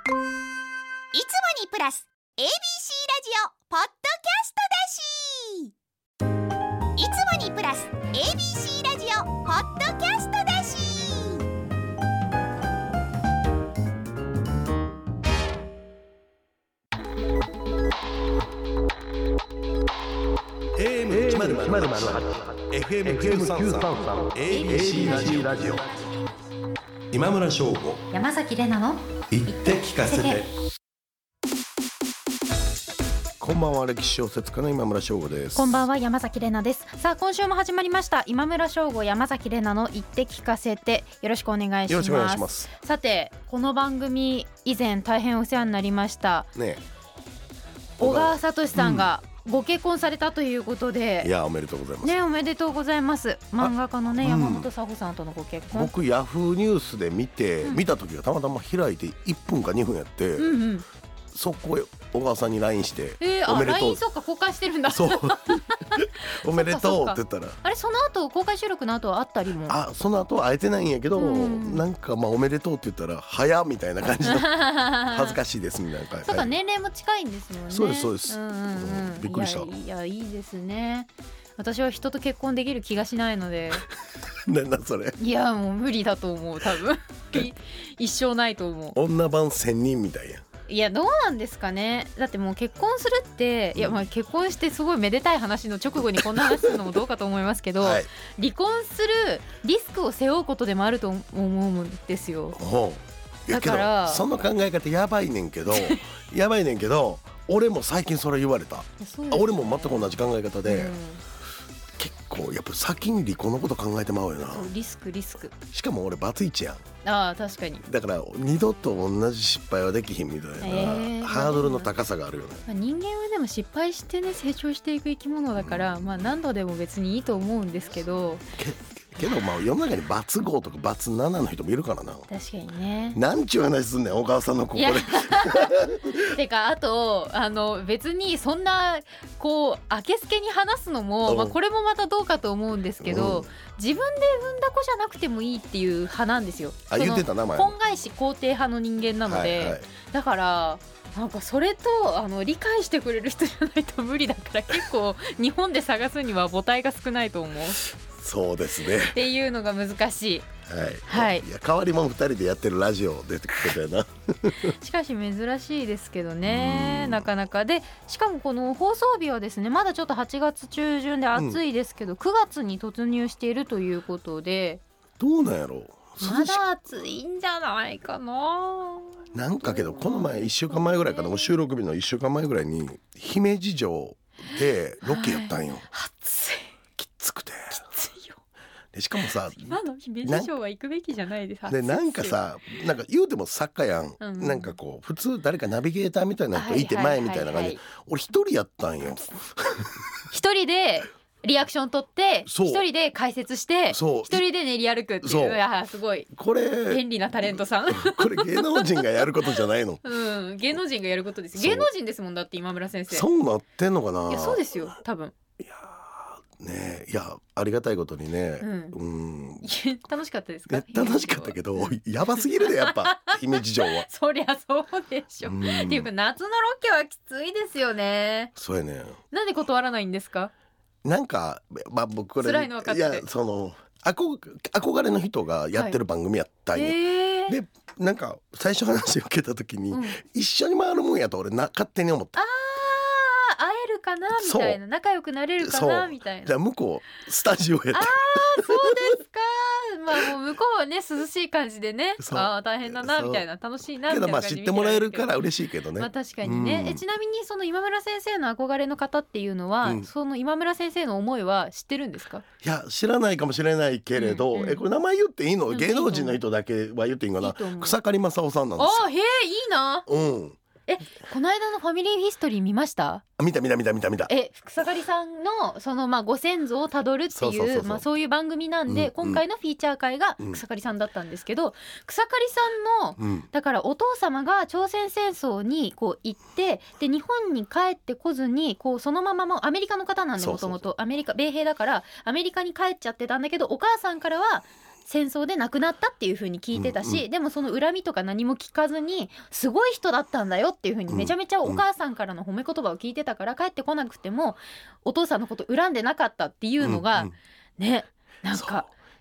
もにプラス ABC ラジオポッドキャストだしいつもにプラス ABC ラジオポッドキャストだし AM908 FM933 ABC ラジオ今村翔吾山崎れなの言って聞かせて こんばんは歴史小説家の今村翔吾ですこんばんはは山崎れなですさあ今週も始まりました今村翔吾山崎れなの言って聞かせてよろしくお願いしよろしますくお願いしますさてこの番組以前大変お世話になりましたね小川聡さんがご結婚されたということえいで、やおめでとうございます、ねおめでとうございます漫画家のねあ山本佐穂さんとのご結婚僕ヤフーニュースで見て、うん見た時はたまたま開いて1分か2分やって、うんうんそこへ小川さんに LINE してえー、おあめでとう LINE そっか公開してるんだそう おめでとうって言ったらあれその後公開収録の後はあったりもあその後は会えてないんやけど、うんなんかまあおめでとうって言ったら早っみたいな感 じの 恥ずかかしいですみたいな感じそうか年齢も近いんですもんね。そうですそうですんうんうんうんびっくりしたいやいやいいですね。私は人と結婚できる気がしない ので、なんだそれいやもう無理だと思う多分。い一生ないと思う。女版千人みたいやんいやどうなんですかね。だってもう結婚するっていやまあ結婚してすごいめでたい話の直後にこんな話するのもどうかと思いますけど、はい離婚するリスクを背負うことでもあると思うんですよ。ほういやだからけどその考え方やばいねんけどやばいねんけど俺も最近それ言われたあ俺も全く同じ考え方で、うん結構やっぱ先に離婚のこと考えてまうよなそうリスクリスク。しかも俺バツイチやんああ確かに。だから二度と同じ失敗はできひんみたいな、えーハードルの高さがあるよねまあ、人間はでも失敗してね成長していく生き物だから、まあ何度でも別にいいと思うんですけどけどまあ世の中にバツ5とかバツ7の人もいるからな確かにね。なんちゅう話すんねん小川さんのここいでやてかあとあの別にそんなこうあけすけに話すのも、うんまあ、これもまたどうかと思うんですけど、うん自分で産んだ子じゃなくてもいいっていう派なんですよ。あその言ってた名前婚外子肯定派の人間なので、はいはい、だからなんかそれとあの理解してくれる人じゃないと無理だから結構日本で探すには母体が少ないと思う。そうですねっていうのが難しはい、はいや代わりも二人でやってるラジオ出てくことやないしかし珍しいですけどうねんなかなかでしかもこの放送日はですねまだちょっと8月中旬で暑いですけど、9月に突入しているということでどうなんやろま涼しだ暑いんじゃないかななんかけどこの前一週間前ぐらいかなもう収録日の一週間前ぐらいに姫路城でロケやったんよ、暑いきっつくて暑いよでしかもさ今の姫路城は行くべきじゃないですでなんかさなんか言うても作家やん、うんなんかこう普通誰かナビゲーターみたいな人暑いて前みはたいな感じ、ははは俺一人やったんよ一人でリアクション取ってそう一人で解説して一そう人で練り歩くってそいうういやすごいこれ便利なタレントさんこれ芸能人がやることじゃないのうん、芸能人がやることですよそう芸能人ですもんだって今村 先生そうなってんのかないやそうですよ多分、いやーねえいやありがたいことにねうん、うん、いや楽しかったですかね楽しかったけどうんやばすぎるでやっ ぱ姫路城は。そりゃそうでしょ、うっんていうか夏のロケはきついですよねそうやねなんで断らないんですかなんかまあ僕これ辛いの分かってやその憧憧れの人がやってる番組やったんよ、えーでなんか最初話を受けた時に、うん、あー一緒に回るもんやと俺な勝手に思った会えるかなみたいな仲良くなれるかそうなみたいなじゃあ向こうスタジオやったそうですか。まあもう向こうはね涼しい感じでね。そうああ大変だなそうみたいな楽しいなみけたどまいなあ感知じっでて見もらえるけどから嬉しいけどね、まあ確かにね、うんえちなみにその今村先生の憧れの方っていうのは、うんその今村先生の思いは知ってるんですかいや知らないかもしれないけれど、うんうんえこれ名前言っていいのうん芸能人の人だけは言っていいんかいいなと思う草刈正雄さんなんであすあへえいいなようんこの間の「ファミリーヒストリー」見ましたあ見た見た見た見た見たえ草刈さんのそのまあご先祖をたどるっていうそうそうそうそうまあ、そういう番組なんで、うんうん今回のフィーチャー会がうん草刈さんだったんですけど、草刈さんのうんだからお父様が朝鮮戦争にこう行ってで日本に帰ってこずにこうそのままもうアメリカの方なんでそうもそとうもとアメリカ米兵だからアメリカに帰っちゃってたんだけどお母さんからは戦争で亡くなったっていう風に聞いてたし、うんでもその恨みとか何も聞かずにすごい人だったんだよっていう風にめちゃめちゃお母さんからの褒め言葉を聞いてたから帰ってこなくてもお父さんのこと恨んでなかったっていうのが、うんうんねなんか